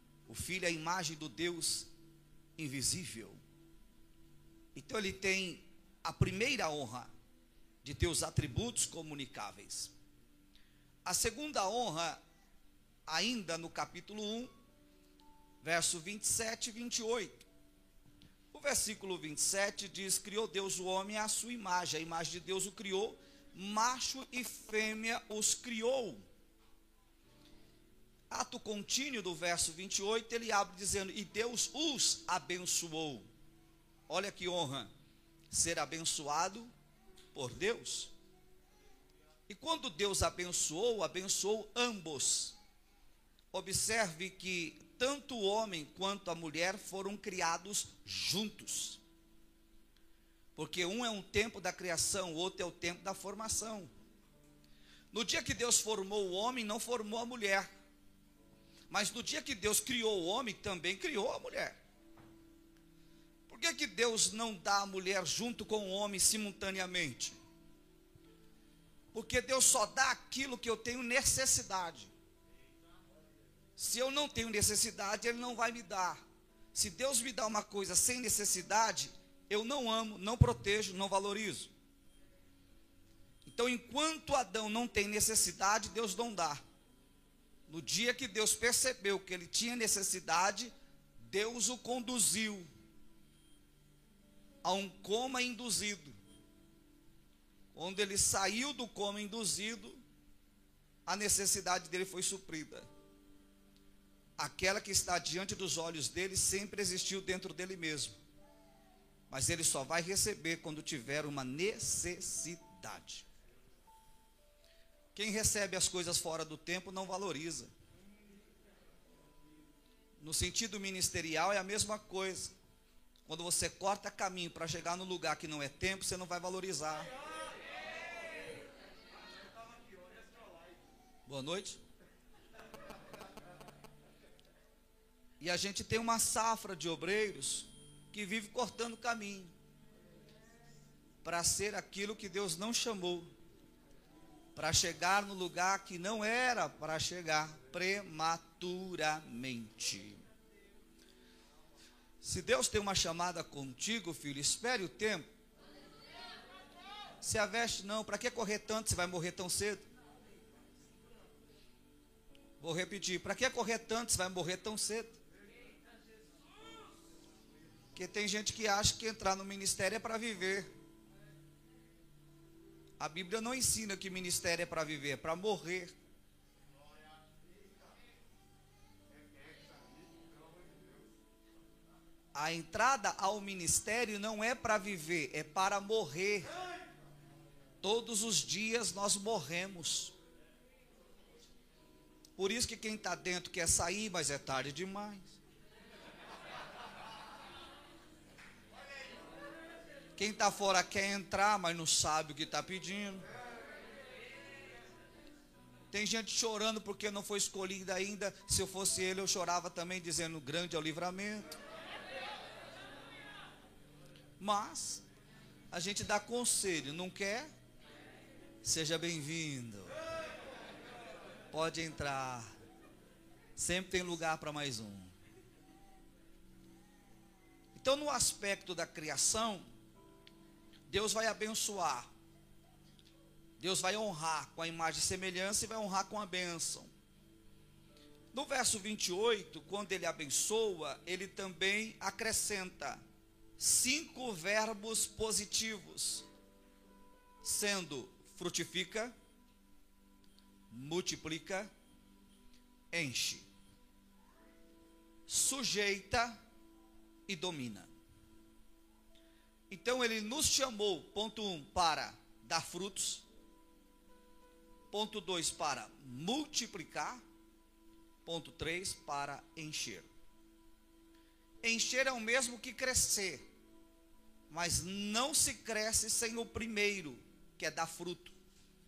O Filho é a imagem do Deus invisível. Então ele tem a primeira honra de ter os atributos comunicáveis. A segunda honra, ainda no capítulo 1, verso 27 e 28. O versículo 27 diz: Criou Deus o homem à sua imagem, a imagem de Deus o criou, macho e fêmea os criou. Ato contínuo do verso 28, ele abre dizendo: E Deus os abençoou. Olha que honra ser abençoado por Deus. E quando Deus abençoou, abençoou ambos. Observe que tanto o homem quanto a mulher foram criados juntos. Porque um é um tempo da criação, o outro é o tempo da formação. No dia que Deus formou o homem, não formou a mulher. Mas no dia que Deus criou o homem, também criou a mulher. Por que, que Deus não dá a mulher junto com o homem simultaneamente? Porque Deus só dá aquilo que eu tenho necessidade. Se eu não tenho necessidade, Ele não vai me dar. Se Deus me dá uma coisa sem necessidade, eu não amo, não protejo, não valorizo. Então, enquanto Adão não tem necessidade, Deus não dá. No dia que Deus percebeu que ele tinha necessidade, Deus o conduziu a um coma induzido. Quando ele saiu do coma induzido, a necessidade dele foi suprida aquela que está diante dos olhos dele sempre existiu dentro dele mesmo. Mas ele só vai receber quando tiver uma necessidade. Quem recebe as coisas fora do tempo não valoriza. No sentido ministerial é a mesma coisa. Quando você corta caminho para chegar no lugar que não é tempo, você não vai valorizar. Boa noite. E a gente tem uma safra de obreiros que vive cortando caminho para ser aquilo que Deus não chamou, para chegar no lugar que não era para chegar prematuramente. Se Deus tem uma chamada contigo, filho, espere o tempo. Se aveste não, para que correr tanto? Você vai morrer tão cedo. Vou repetir, para que correr tanto? Você vai morrer tão cedo. Porque tem gente que acha que entrar no ministério é para viver. A Bíblia não ensina que ministério é para viver, é para morrer. A entrada ao ministério não é para viver, é para morrer. Todos os dias nós morremos. Por isso que quem está dentro quer sair, mas é tarde demais. Quem está fora quer entrar, mas não sabe o que está pedindo. Tem gente chorando porque não foi escolhida ainda. Se eu fosse ele, eu chorava também, dizendo: grande é o livramento. Mas, a gente dá conselho, não quer? Seja bem-vindo. Pode entrar. Sempre tem lugar para mais um. Então, no aspecto da criação, Deus vai abençoar. Deus vai honrar com a imagem e semelhança e vai honrar com a bênção. No verso 28, quando ele abençoa, ele também acrescenta cinco verbos positivos, sendo frutifica, multiplica, enche, sujeita e domina. Então ele nos chamou, ponto 1, um, para dar frutos. Ponto 2, para multiplicar. Ponto 3, para encher. Encher é o mesmo que crescer. Mas não se cresce sem o primeiro, que é dar fruto.